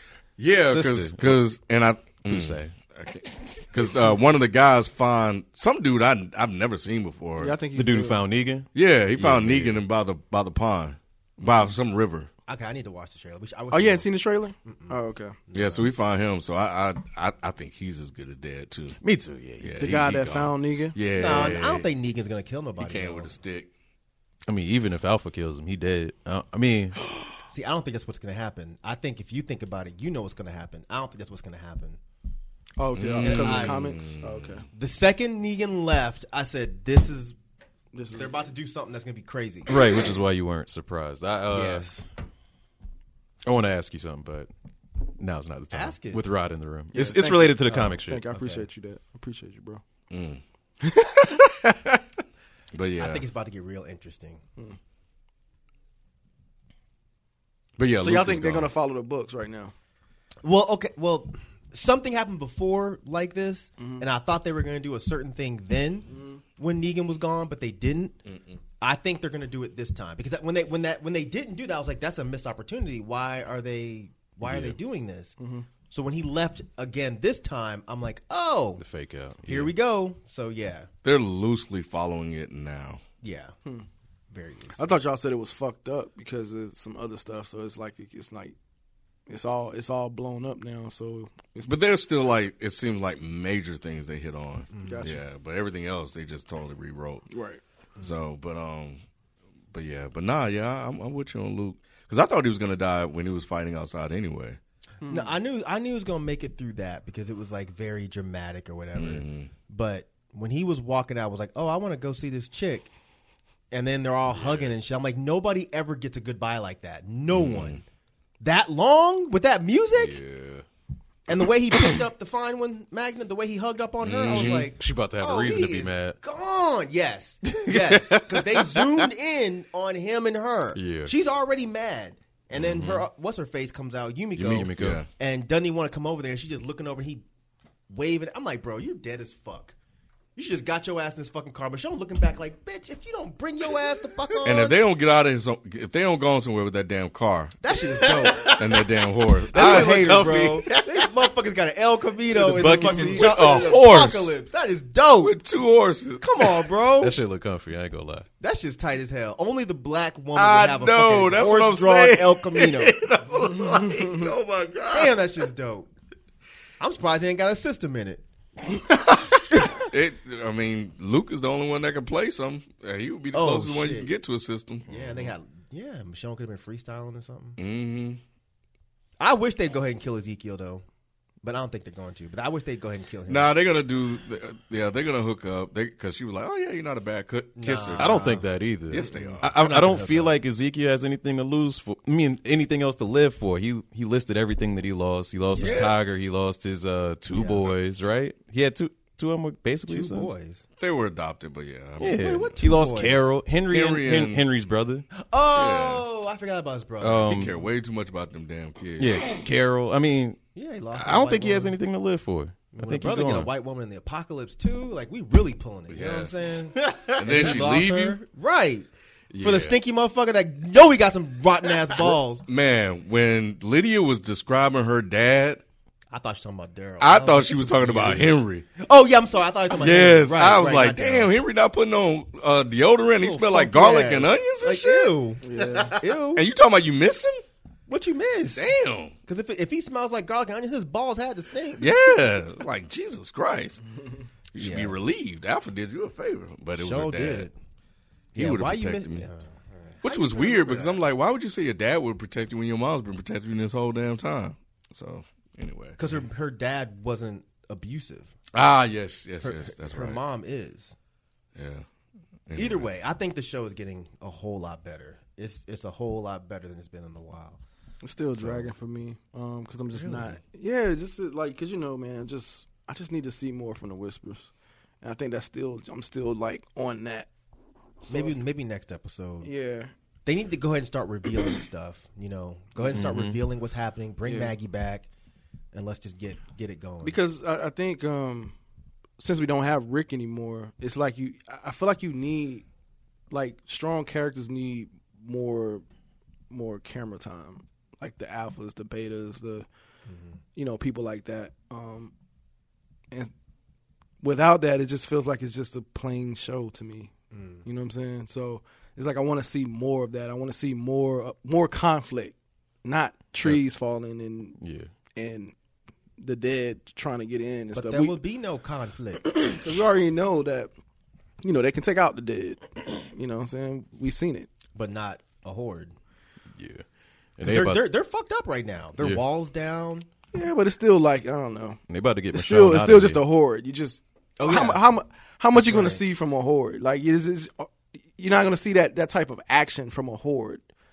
yeah, because sister. because and I say. because uh, one of the guys found some dude I I've never seen before. Yeah, I think the dude who found Negan. Mm-hmm. Yeah, he found Negan and by the by the pond by some river. Okay, I need to watch the trailer. We should, I wish Oh, we you were- hadn't seen the trailer? Oh, okay. Yeah, so we find him. So I, I, I, I think he's as good as dead too. Me too. Yeah. yeah. Yeah, The he- guy he that gone. found Negan? Yeah, No, Uh, I don't think Negan's gonna kill he nobody. came though. with a stick. I mean, even if Alpha kills him, he dead. I, I mean, See, I don't think that's what's gonna happen. I think if you think about it, you know what's gonna happen. I don't think that's what's gonna happen. Oh, okay. Mm. Because of the comics? Oh, okay. The second Negan left, I said, "This is This is, they're about to do something that's gonna be crazy." right, which is why you weren't surprised. I uh, Yes. I want to ask you something, but now's not the time. Ask it. with Rod in the room. it's it's related to the comic shit. thank you. I appreciate you, that. I appreciate you, bro. But yeah, I think it's about to get real interesting. but yeah. So Luke y'all is think they're gone. going to follow the books right now? Well, okay. Well, something happened before like this, and I thought they were going to do a certain thing then when Negan was gone, but they didn't. I think they're going to do it this time because when they when that when they didn't do that, I was like, that's a missed opportunity. Why are they Why are they doing this? So when he left again this time, I'm like, oh, The fake out. here we go. So yeah, They're loosely following it now. yeah, very. Easy. I thought y'all said it was fucked up because of some other stuff. So it's like it's like it's all it's all blown up now. So it's But there's still like it seems like major things they hit on. Gotcha. Yeah, but everything else they just totally rewrote. right. So, but um, but yeah, but nah, yeah, I'm, I'm with you on Luke because I thought he was gonna die when he was fighting outside anyway. No, Hmm. I knew I knew he was gonna make it through that because it was like very dramatic or whatever. Hmm. But when he was walking out, I was like, "Oh, I want to go see this chick," and then they're all hugging and shit. I'm like, nobody ever gets a goodbye like that. No Hmm. one that long with that music Yeah. and the way he picked up the fine one, Magna. The way he hugged up on her, I was like, Mm-hmm. She about to have a "Oh, reason he to be is mad. Gone. Yes, yes, because they zoomed in on him and her. Yeah. Mm-hmm. she's already mad. And then her, what's her face comes out, Yumiko, You mean Yumiko? Yeah. and doesn't even want to come over there. She's just looking over. and He waving. I'm like, bro, you're dead as fuck. You should just got your ass in this fucking car. But she looking back like, bitch, if you don't bring your ass the fuck on, And if they don't get out of his, if they don't go on somewhere with that damn car that shit is dope. and that damn horse, I I hate it, him, bro. These motherfuckers got an El Camino in the bucket fucking seat. jump- With a in the horse. apocalypse. That is dope. With two horses. Come on, bro. That shit look comfy. I ain't gonna lie. That's just tight as hell. Only the black woman I would have know, a that's fucking what I'm horse-drawn saying. El Camino. oh my god! Damn, that's just dope. I'm surprised he ain't got a system in it. It, I mean, Luke is the only one that can play some. Uh, He would be the Oh, closest one you shit. can get to a system. Yeah, they got. Yeah, Michonne could have been freestyling or something. hmm I wish they'd go ahead and kill Ezekiel though, but I don't think they're going to. But I wish they'd go ahead and kill him. Nah, they're gonna do. Yeah, they're gonna hook up. They because she was like, "Oh yeah, you're not a bad cu- kisser." I don't think that either. Yes, they are. I, I, I don't feel like Ezekiel has anything to lose for. I mean, anything else to live for. He he listed everything that he lost. He lost his tiger. He lost his uh, two boys. Right? He had two two of them were basically two his sons. boys. They were adopted, but yeah. I mean, Yeah. what he two lost boys? Carol, Henry, and- Henry Hen- and- Henry's brother. Oh, I forgot about his brother. he care way too much about them damn kids. um, Yeah, Carol. I mean, yeah, he lost. I don't his think white he has woman. anything to live for. I When a think he's brother get a gone. white woman in the apocalypse too, like we really pulling it. You Yeah. know what I'm saying? and then she Lost leave you. her. right for the stinky motherfucker that know he got some rotten ass balls. Man, when Lydia was describing her dad, I thought Oh, she was talking about Daryl. I thought she was talking about Henry. Oh yeah, I'm sorry. I thought you were talking about. Yes, him. Right, I was right, like, not Daryl. damn, Henry not putting on uh, deodorant. He Little smelled like funky garlic ass. and onions and Oh, Like, shit. ew, ew. And you talking about you miss him? What you miss? Damn. Because if if he smells like garlic and onion, his balls had to stink. Yeah, like Jesus Christ. You should be relieved. Alpha did you a favor, but it was her Sure dad. did. He Yeah, would why have you protected miss- me. Yeah. Which was weird because I'm like, why would you say your dad would protect you when your mom's been protecting you this whole damn time? So anyway, Because her her dad wasn't abusive. ah yes, yes, Her, yes, that's her right. mom is. yeah. Either way, I think the show is getting a whole lot better. It's it's a whole lot better than it's been in a while. It's still dragging for me Um, because I'm just not. Yeah, just uh, like because you know, man, just I just need to see more from the whispers, and I think that's still I'm still like on that. Maybe maybe next episode. Yeah, They need to go ahead and start revealing stuff. You know, go ahead and start revealing what's happening. Bring Maggie back, and let's just get get it going. because I, I think um, since we don't have Rick anymore, it's like you. I- I feel like you need like strong characters need more more camera time, like the alphas, the betas, the you know people like that. Um, and without that, it just feels like it's just a plain show to me. You know what I'm saying? So it's like I want to see more of that. I want to see more uh, more conflict. not trees falling and Yeah. and the dead trying to get in and But stuff. there We, will be no conflict. 'cause we already know that you know they can take out the dead. You know, what I'm saying we've seen it. but not a horde. Yeah. And they They're, about, they're they're fucked up right now. Their Yeah. walls down. Yeah, but it's still like I don't know. they about to get It's Michelle still it's out still of just here. a horde. You just Oh, how, yeah. mu- how mu- how much you gonna see from a horde? Like is is uh, you're not gonna see that that type of action from a horde,